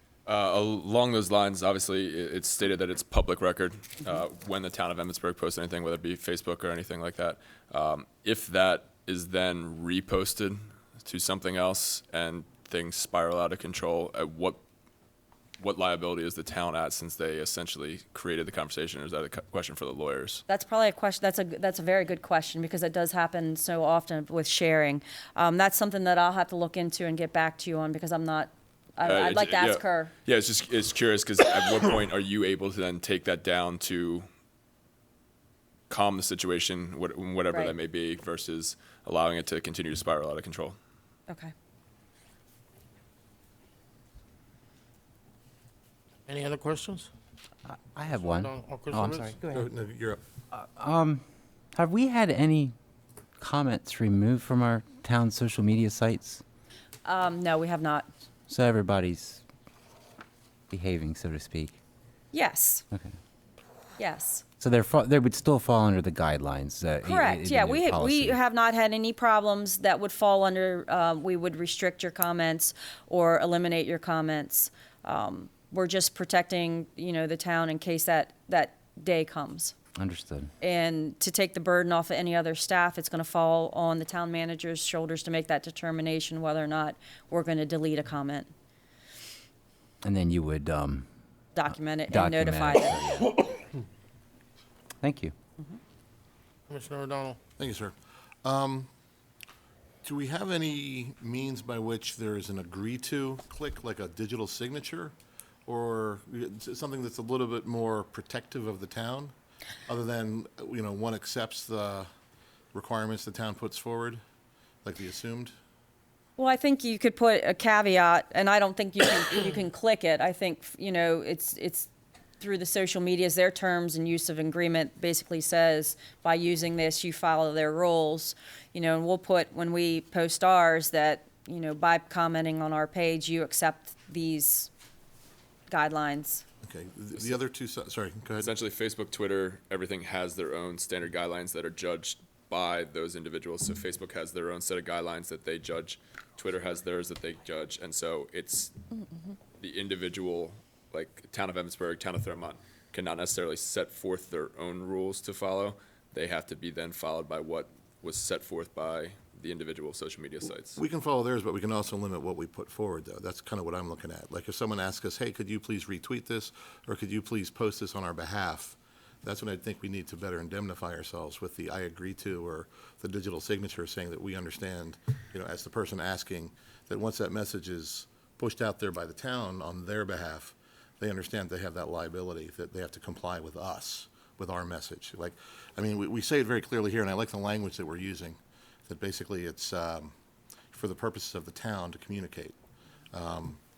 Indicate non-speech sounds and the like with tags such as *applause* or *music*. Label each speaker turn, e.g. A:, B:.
A: Uh, along those lines, obviously, i- it's stated that it's public record uh, when the town of Emmitsburg posts anything, whether it be Facebook or anything like that. Um, if that is then reposted to something else and things spiral out of control, at what what liability is the town at since they essentially created the conversation? Or is that a cu- question for the lawyers?
B: That's probably a question, that's a, that's a very good question, because that does happen so often with sharing. Um, that's something that I'll have to look into and get back to you on, because I'm not, I-
A: Uh,
B: I'd like to
A: it's-
B: ask
A: yeah.
B: her.
A: Yeah, it's just it's curious because at
B: *coughs*
A: what point are you able to then take that down to calm the situation, what, whatever
B: Right.
A: that may be, versus allowing it to continue to spiral out of control?
B: Okay.
C: Any other questions?
D: I have one.
C: No, or
D: Oh,
C: Chris
D: I'm
C: Roots?
D: sorry.
E: Go, no, you're up.
D: Have we had any comments removed from our town social media sites?
B: Um, no, we have not.
D: So everybody's behaving, so to speak.
B: Yes,
D: Okay.
B: yes.
D: So they're fa- they would still fall under the guidelines. Uh, e- e-
B: Correct,
D: the
B: yeah,
D: new
B: we, ha- we
D: policy.
B: have not had any problems that would fall under, uh, we would restrict your comments or eliminate your comments. Um, We're just protecting, you know, the town in case that, that day comes.
D: understood.
B: And to take the burden off of any other staff, it's gonna fall on the town manager's shoulders to make that determination whether or not we're gonna delete a comment,
D: And then you would. Um,
B: document it, and
D: Document
B: notify
D: it.
B: them.
D: thank you.
C: Commissioner O'Donnell.
E: Thank you, sir. Um, do we have any means by which there is an agree to click, like a digital signature? Or s- something that's a little bit more protective of the town, other than, you know, one accepts the requirements the town puts forward, like the assumed?
B: Well, I think you could put a caveat, and I don't think you can, you can click it. I think, you know, it's, it's through the social medias, their terms and use of agreement basically says, by using this, you follow their rules. You know, and we'll put, when we post ours, that, you know, by commenting on our page, you accept these guidelines.
E: Okay, the the other two, si- sorry, go ahead.
A: Essentially, Facebook, Twitter, everything has their own standard guidelines that are judged by those individuals. So Facebook has their own set of guidelines that they judge, Twitter has theirs that they judge, and so it's the individual, like town of Evansburg, town of Thurmont, cannot necessarily set forth their own rules to follow. They have to be then followed by what was set forth by the individual social media sites.
E: We can follow theirs, but we can also limit what we put forward, though. That's kind of what I'm looking at. Like, if someone asks us, hey, could you please retweet this, or could you please post this on our behalf? That's when I think we need to better indemnify ourselves with the I agree to or the digital signature saying that we understand, you know, as the person asking, that once that message is pushed out there by the town on their behalf, they understand they have that liability, that they have to comply with us, with our message. Like, I mean, we, we say it very clearly here, and I like the language that we're using, that basically it's, um, for the purposes of the town to communicate. Um,